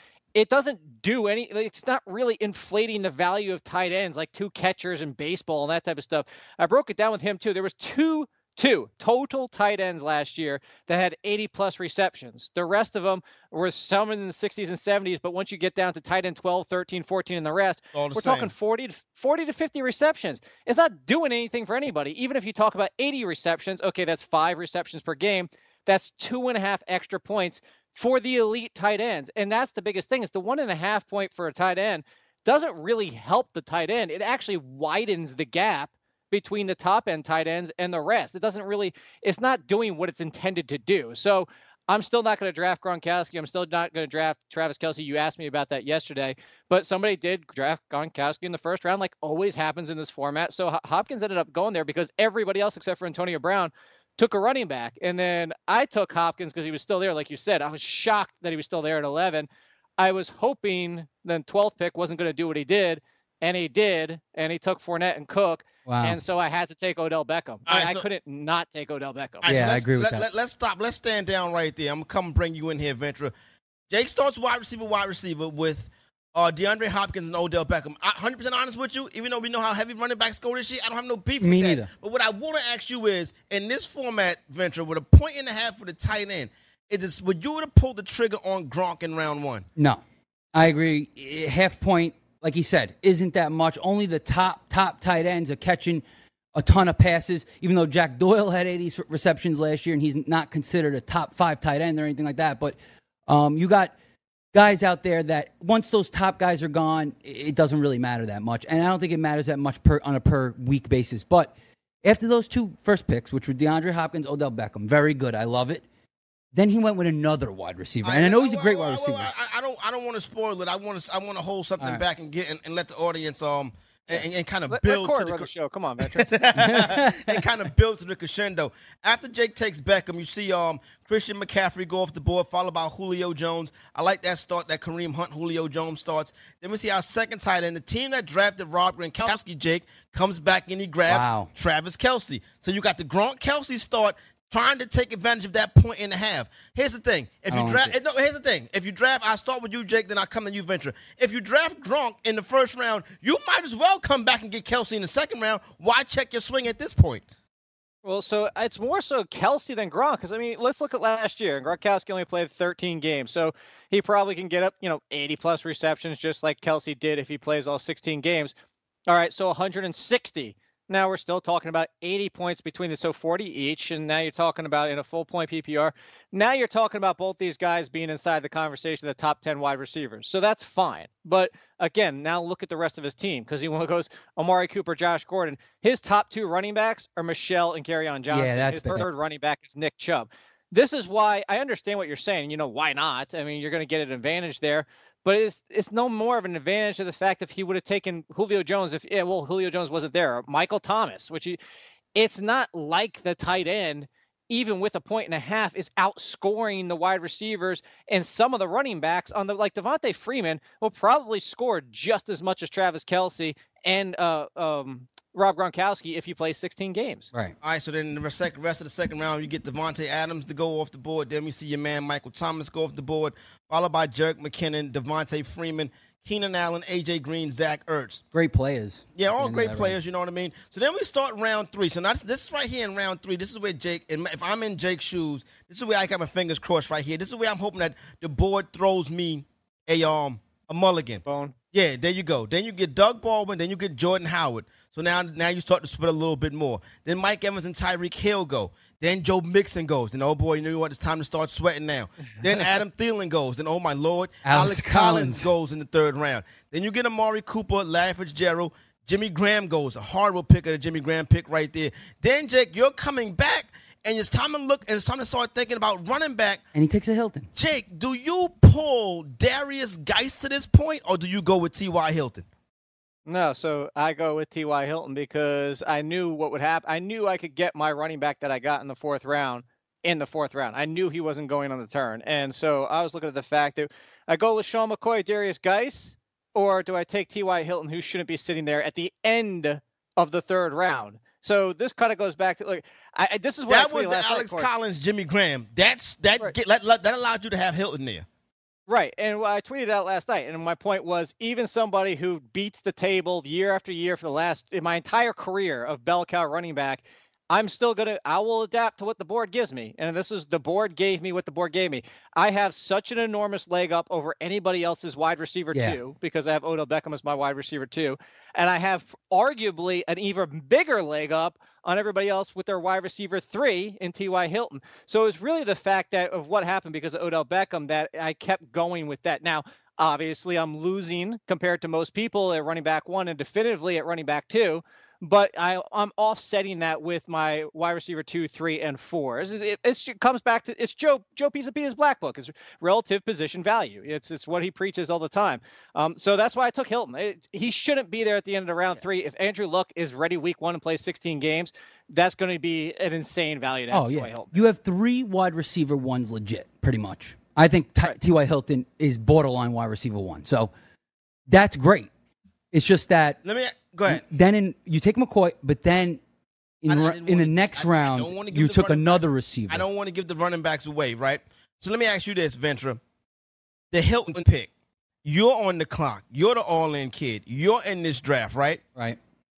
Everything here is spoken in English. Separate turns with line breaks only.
it doesn't do any it's not really inflating the value of tight ends like two catchers in baseball and that type of stuff. I broke it down with him too. There was two two total tight ends last year that had 80 plus receptions. The rest of them were some in the 60s and 70s but once you get down to tight end 12 13 14 and the rest
the
we're
same.
talking 40 to 40 to 50 receptions. It's not doing anything for anybody. Even if you talk about 80 receptions okay that's five receptions per game. That's two and a half extra points for the elite tight ends. And that's the biggest thing is the one and a half point for a tight end doesn't really help the tight end. It actually widens the gap between the top end tight ends and the rest. It doesn't really, it's not doing what it's intended to do. So I'm still not going to draft Gronkowski. I'm still not going to draft Travis Kelce. You asked me about that yesterday, but somebody did draft Gronkowski in the first round, like always happens in this format. So Hopkins ended up going there because everybody else except for Antonio Brown took a running back. And then I took Hopkins because he was still there. Like you said, I was shocked that he was still there at 11. I was hoping then 12th pick wasn't going to do what he did, and he did, and he took Fournette and Cook. Wow. And so I had to take Odell Beckham. I, right, so, I couldn't not take Odell Beckham.
Right, yeah,
so
I agree with
let,
that.
Let, us stop. Let's stand down right there. I'm gonna come bring you in here, Ventura. Jake starts wide receiver, wide receiver with uh, DeAndre Hopkins and Odell Beckham. I, 100% honest with you, even though we know how heavy running backs go this year, I don't have no beef.
Me neither.
that. But what I want to ask you is, in this format, Venture, with a point and a half for the tight end, is this, would you have pulled the trigger on Gronk in round one?
No, I agree. Half point, like he said, isn't that much. Only the top top tight ends are catching a ton of passes. Even though Jack Doyle had 80 receptions last year, and he's not considered a top five tight end or anything like that. But um, you got guys out there that once those top guys are gone, it doesn't really matter that much. And I don't think it matters that much per on a per week basis. But after those two first picks, which were DeAndre Hopkins, Odell Beckham, very good. I love it. Then he went with another wide receiver, and I know he's a great wide receiver.
I, I don't, I don't want to spoil it. I want to, I want to hold something right. back and get and, and, let the audience um and, and, kind of
let,
build to the,
the show. Come on, veteran.
and kind of build to the crescendo. After Jake takes Beckham, you see um Christian McCaffrey go off the board, followed by Julio Jones. I like that start, that Kareem Hunt, Julio Jones starts. Then we see our second tight end, the team that drafted Rob Gronkowski, Jake, comes back and he grabs wow. Travis Kelce. So you got the Gronk Kelce start trying to take advantage of that point and a half. Here's the thing: if you draft, no, here's the thing: if you draft, I start with you, Jake, then I come to you, Venture. If you draft Gronk in the first round, you might as well come back and get Kelce in the second round. Why check your swing at this point?
Well, so it's more so Kelce than Gronk because I mean, let's look at last year. Gronkowski only played 13 games, so he probably can get up, you know, 80 plus receptions just like Kelce did if he plays all 16 games. All right, so 160 now we're still talking about 80 points between the so 40 each, and now you're talking about in a full point PPR. Now you're talking about both these guys being inside the conversation of the top 10 wide receivers. So that's fine. But again, now look at the rest of his team because he goes Amari Cooper, Josh Gordon. His top two running backs are Michel and Kerryon Johnson.
Yeah, that's
his third running back is Nick Chubb. This is why I understand what you're saying. You know, why not? I mean, you're going to get an advantage there. But it's it's no more of an advantage of the fact if he would have taken Julio Jones if yeah well Julio Jones wasn't there. Michael Thomas which he, it's not like the tight end even with a point and a half is outscoring the wide receivers and some of the running backs on the like Devonta Freeman will probably score just as much as Travis Kelce and uh, um, Rob Gronkowski if he plays 16 games.
Right.
All right. So then the rest, rest of the second round, you get Davante Adams to go off the board. Then we see your man Michael Thomas go off the board, followed by Jerick McKinnon, Devonta Freeman, Keenan Allen, AJ Green, Zach Ertz.
Great players.
Yeah, all great players. You know what I mean. So then we start round three. So now this, this is right here in round three. This is where Jake. And If I'm in Jake's shoes, this is where I got my fingers crossed right here. This is where I'm hoping that the board throws me a um a mulligan.
Bone.
Yeah, there you go. Then you get Doug Baldwin. Then you get Jordan Howard. So now, now you start to split a little bit more. Then Mike Evans and Tyreek Hill go. Then Joe Mixon goes. And oh boy, you know what? It's time to start sweating now. then Adam Thielen goes. Then oh my lord,
Alex, Alex Collins. Collins.
goes in the third round. Then you get Amari Cooper, Larry Fitzgerald, Jimmy Graham goes. A horrible pick of the Jimmy Graham pick right there. Then Jake, you're coming back and it's time to look and it's time to start thinking about running back.
And he takes a Hilton.
Jake, do you pull Darius Guice to this point, or do you go with T.Y. Hilton?
No, so I go with T.Y. Hilton because I knew what would happen. I knew I could get my running back that I got in the fourth round in the fourth round. I knew he wasn't going on the turn. And so I was looking at the fact that I go with Sean McCoy, Darius Guice, or do I take T.Y. Hilton, who shouldn't be sitting there at the end of the third round? So this kind of goes back to like I, this is what
that was the Alex night, Collins, Jimmy Graham. That's that right. get, that allowed you to have Hilton there.
Right. And I tweeted out last night, and my point was even somebody who beats the table year after year for the last, in my entire career of bell cow running back, I'm still going to, I will adapt to what the board gives me. And this is the board gave me what the board gave me. I have such an enormous leg up over anybody else's wide receiver, yeah. too, because I have Odell Beckham as my wide receiver, too. And I have arguably an even bigger leg up on everybody else with their wide receiver three in T.Y. Hilton. So it was really the fact that of what happened because of Odell Beckham that I kept going with that. Now, Obviously, I'm losing compared to most people at running back one and definitively at running back two but I, I'm offsetting that with my wide receiver two, three, and four. It, it comes back to it's Joe Joe Pisapia's black book. It's relative position value. It's it's what he preaches all the time. Um, so that's why I took Hilton. It, he shouldn't be there at the end of the round three. If Andrew Luck is ready week one and plays 16 games, that's going to be an insane value. To
oh yeah, Hilton. you have three wide receiver ones legit, pretty much. I think T.Y. Right. Hilton is borderline wide receiver one. So that's great. It's just that.
Let me Go ahead.
Then in you take McCoy, but then in, in wanna, the next I, round I you took another
back,
receiver.
I don't want to give the running backs away, right? So let me ask you this, Ventra. The Hilton pick. You're on the clock. You're the all-in kid. You're in this draft, right?
Right.